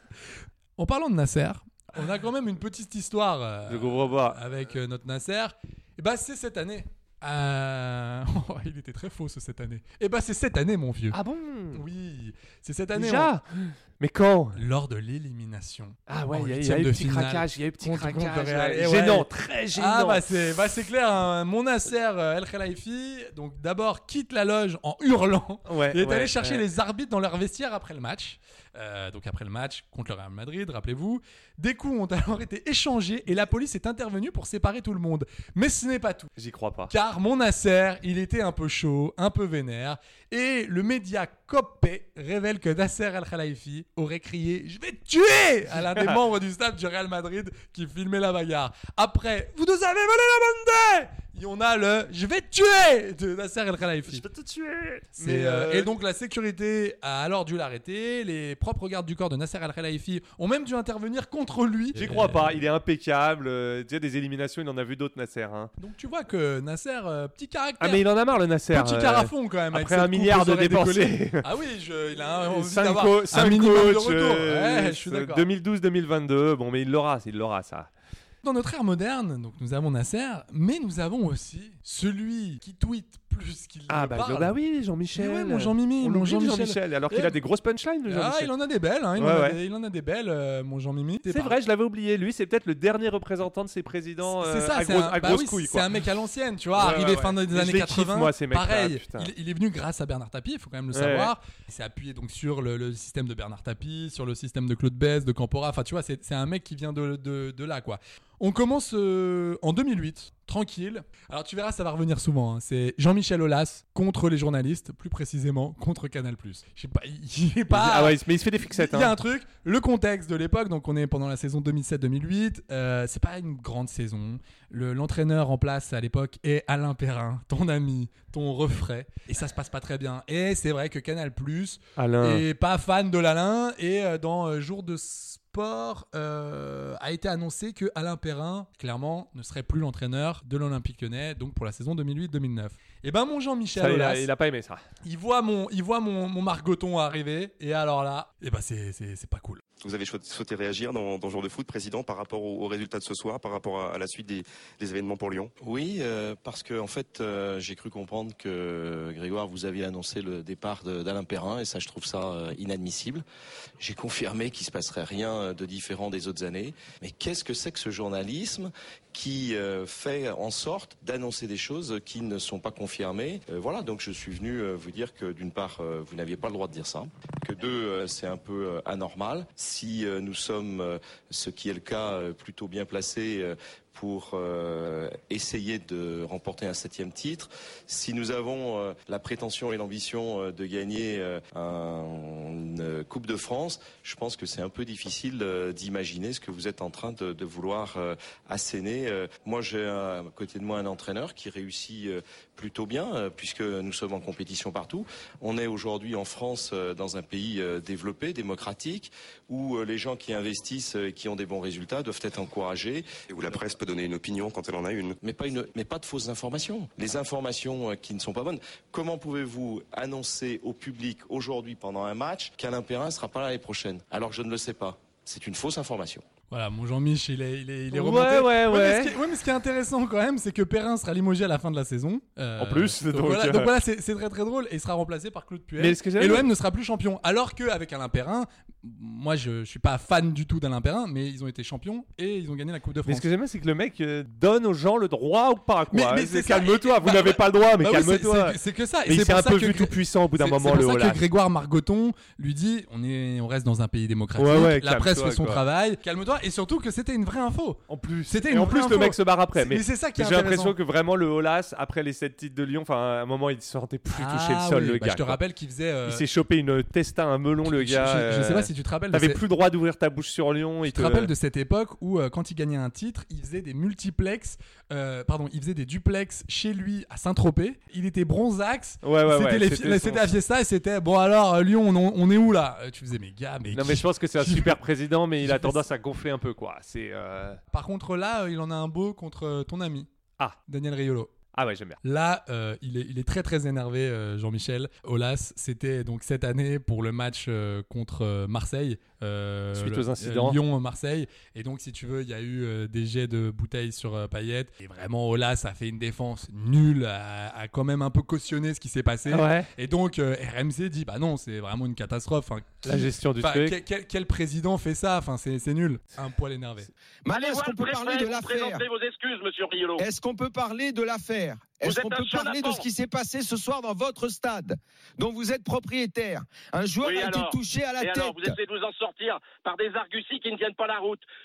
En parlant de Nasser, on a quand même une petite histoire euh, Ah, avec euh, notre Nasser. Et bah c'est cette année. Euh, il était très faux ce cette année. Et bah c'est cette année mon vieux. Ah bon Oui, c'est cette année. Déjà on- Mais quand Lors de l'élimination. Ah ouais, En il y a- il y huitième a eu oh, de petit finale. craquage, il y a eu petit Contre- contre le craquage, Real. ouais. Et ouais. Gênant, très gênant. Ah bah c'est bah, c'est clair, hein. mon Nasser euh, El Khelaifi, donc d'abord quitte la loge en hurlant. Ouais, il est ouais, allé chercher ouais. les arbitres dans leur vestiaire après le match. Euh, donc après le match contre le Real Madrid, rappelez-vous. Des coups ont alors été échangés et la police est intervenue pour séparer tout le monde. Mais ce n'est pas tout. J'y crois pas. Car mon Nasser, il était un peu chaud, un peu vénère. Et le média Copé révèle que Nasser El Khelaifi aurait crié Je vais te tuer à l'un des membres du staff du Real Madrid qui filmait la bagarre. Après, vous nous avez volé la bande Et on a le Je vais te tuer de Nasser El Khelaifi. Je vais te tuer C'est, euh, Et donc la sécurité a alors dû l'arrêter. Les propres gardes du corps de Nasser El Khelaifi ont même dû intervenir contre lui. J'y crois pas, il est impeccable. euh, tu sais, des éliminations, il en a vu d'autres, Nasser. hein. Donc tu vois que Nasser, euh, petit caractère. Ah, mais il en a marre, le Nasser. Petit euh, carafon quand même. avec Après cette un coupe milliard aux de oreilles dépensés. décollées. ah oui, je- il a envie Cinq d'avoir co- un cinq minimum de coachs, retour. euh, ouais, je suis euh, d'accord. 2012-2022, bon, mais il l'aura, il l'aura, ça. Dans notre ère moderne, donc nous avons Nasser, mais nous avons aussi celui qui tweet plus qu'il Ah, ne bah, parle. bah oui, Jean-Michel. Mais ouais, mon Jean-Mimi, On mon l'oublie, Jean-Michel. alors Et- qu'il a des grosses punchlines, le Ah, Jean-Michel. il en a des belles, hein, il, Ouais, en a ouais. des, il en a des belles, euh, mon Jean-Mimi. C'est vrai, je l'avais oublié. Lui, c'est peut-être le dernier représentant de ces présidents C'est euh, ça, à, c'est gros- un, à bah grosses oui, couilles. c'est quoi. un mec à l'ancienne, tu vois, Ouais, arrivé ouais, fin ouais. des Mais je années les kiffe, 80. moi, ces mecs-là, pareil, putain. il, il est venu grâce à Bernard Tapie, il faut quand même le Ouais, savoir. Il s'est appuyé donc sur le, le système de Bernard Tapie, sur le système de Claude Bess, de Campora. Enfin, tu vois, c'est c'est un mec qui vient de, de- de là, quoi. On commence euh, en 2008, tranquille. Alors tu verras, ça va revenir souvent. hein. C'est Jean-Michel Aulas contre les journalistes, plus précisément contre Canal+. Je sais pas, il est pas. Ah ouais, mais il se fait des fixettes, Il y a hein. un truc. Le contexte de l'époque, donc on est pendant la saison 2007-2008. euh, c'est pas une grande saison. Le- L'entraîneur en place à l'époque est Alain Perrin, ton ami, ton refrain. Et ça se passe pas très bien. Et c'est vrai que Canal Plus Alain. est pas fan de l'Alain. Et euh, dans euh, Jour de sport, euh, a été annoncé que Alain Perrin, clairement, ne serait plus l'entraîneur de l'Olympique lyonnais, donc pour la saison 2008-2009. Et ben mon Jean-Michel Ça, il, a, Aulas- il a pas aimé ça. il voit mon, il voit mon, mon Margoton arriver, et alors là, et bah c'est, c'est, c'est pas cool. Vous avez chou- souhaité réagir dans, dans Jour de foot, Président, par rapport au- aux, résultats de ce soir, par rapport à, à la suite des, des événements pour Lyon Oui, euh, parce que en fait, euh, j'ai cru comprendre que euh, Grégoire, vous aviez annoncé le départ de- d'Alain Perrin, et ça, je trouve ça euh, inadmissible. J'ai confirmé qu'il se passerait rien euh, de différent des autres années. Mais qu'est-ce que c'est que ce journalisme qui euh, fait en sorte d'annoncer des choses qui ne sont pas confirmées Euh, Voilà, donc je suis venu euh, vous dire que d'une part, euh, vous n'aviez pas le droit de dire ça, que deux, euh, c'est un peu euh, anormal. Si euh, nous sommes, euh, ce qui est le cas, euh, plutôt bien placés. euh, pour euh, essayer de remporter un septième titre. Si nous avons euh, la prétention et l'ambition euh, de gagner euh, un- une Coupe de France, je pense que c'est un peu difficile euh, d'imaginer ce que vous êtes en train de, de vouloir euh, asséner. Euh, moi, j'ai à côté de moi un entraîneur qui réussit euh, plutôt bien, euh, puisque nous sommes en compétition partout. On est aujourd'hui en France euh, dans un pays euh, développé, démocratique, où euh, les gens qui investissent euh, et qui ont des bons résultats doivent être encouragés. Et où la presse peut donner une opinion quand elle en a une Mais pas, une, mais pas de fausses informations. Les informations euh, qui ne sont pas bonnes. Comment pouvez-vous annoncer au public aujourd'hui pendant un match qu'Alain Perrin sera pas là l'année prochaine Alors que je ne le sais pas. C'est une fausse information. Voilà, mon Jean-Mich, il est, il est, il est Ouais, remonté. ouais, ouais. mais ce qui, est- ouais, mais ce qui est intéressant quand même, c'est que Perrin sera limogé à la fin de la saison. Euh, En plus, donc, donc, voilà, euh, donc voilà, c'est c'est très très drôle et il sera remplacé par Claude Puel. Mais ce que j'aime- et l'OM ne sera plus champion. Alors qu'avec Alain Perrin, moi je, je suis pas fan du tout d'Alain Perrin, mais ils ont été champions et ils ont gagné la Coupe de France. Mais ce que j'aime bien, c'est que le mec euh, donne aux gens le droit ou pas, quoi. Mais- mais c'est ça. calme-toi, Et- vous bah, n'avez bah, pas le droit, Ah, mais bah oui, c'est- calme-toi. c'est- C'est que ça. Et Mais c'est il s'est pour un ça peu que vu Gré- tout puissant au bout d'un c'est- moment, C'est le pour ça Hollande. que Grégoire Margoton lui dit on est, on reste dans un pays démocratique. Ouais, ouais, la presse calme-toi, fait son quoi. travail. Calme-toi. Et surtout que c'était une vraie info. En plus. C'était Et une en vraie plus, le info. mec se barre après. C'est- Mais c'est ça qui est J'ai l'impression intéressant. que vraiment le Olas, après les 7 titres de Lyon, enfin, à un moment, il sortait plus toucher Ah le sol, oui, le bah, gars. je te quoi. rappelle qu'il faisait, euh, Il s'est chopé une testa, un melon, le Je- gars. je- je sais euh, pas si tu te rappelles, mais T'avais c'est- plus le droit d'ouvrir ta bouche sur Lyon. Tu te rappelles de cette époque où, euh, quand il gagnait un titre, il faisait des multiplex, euh, pardon, il faisait des duplex chez lui à Saint-Tropez. Il était bronzax. Ouais, ouais, c'était ouais, les fi- c'était la- son- c'était la fiesta et c'était bon alors euh, Lyon, on, en- on est où là Euh, Tu faisais mais gars, mais. Non, qui- mais je pense que c'est un qui- super président, mais il a qui fait tendance à gonfler un peu, quoi. C'est. euh, Par contre là, euh, il en a un beau contre euh, ton ami. Ah. Daniel Riolo. Ah ouais, j'aime bien. Là, euh, il, est, il est très très énervé, euh, Jean-Michel. Olas, c'était donc cette année pour le match euh, contre euh, Marseille. euh, Suite le- aux incidents. euh, Lyon-Marseille. Et donc, si tu veux, il y a eu euh, des jets de bouteilles sur euh, Payet. Et vraiment, Olas a fait une défense nulle, a, a quand même un peu cautionné ce qui s'est passé. Ah Ouais. Et donc, euh, RMC dit bah non, c'est vraiment une catastrophe. Enfin, La gestion du enfin, truc. Quel, quel- quel président fait ça enfin, C'est c'est nul. Un poil énervé. Mais est-ce qu'on peut préfet, parler de vous l'affaire présentez vos excuses, monsieur Riolo. Est-ce qu'on peut parler de l'affaire Vous Est-ce êtes qu'on un peut parler de charlatan. ce qui s'est passé ce soir dans votre stade, dont vous êtes propriétaire Un joueur Oui, a alors. été touché à la et tête. Alors, vous essayez de vous en sortir par des argusies qui ne tiennent pas la route.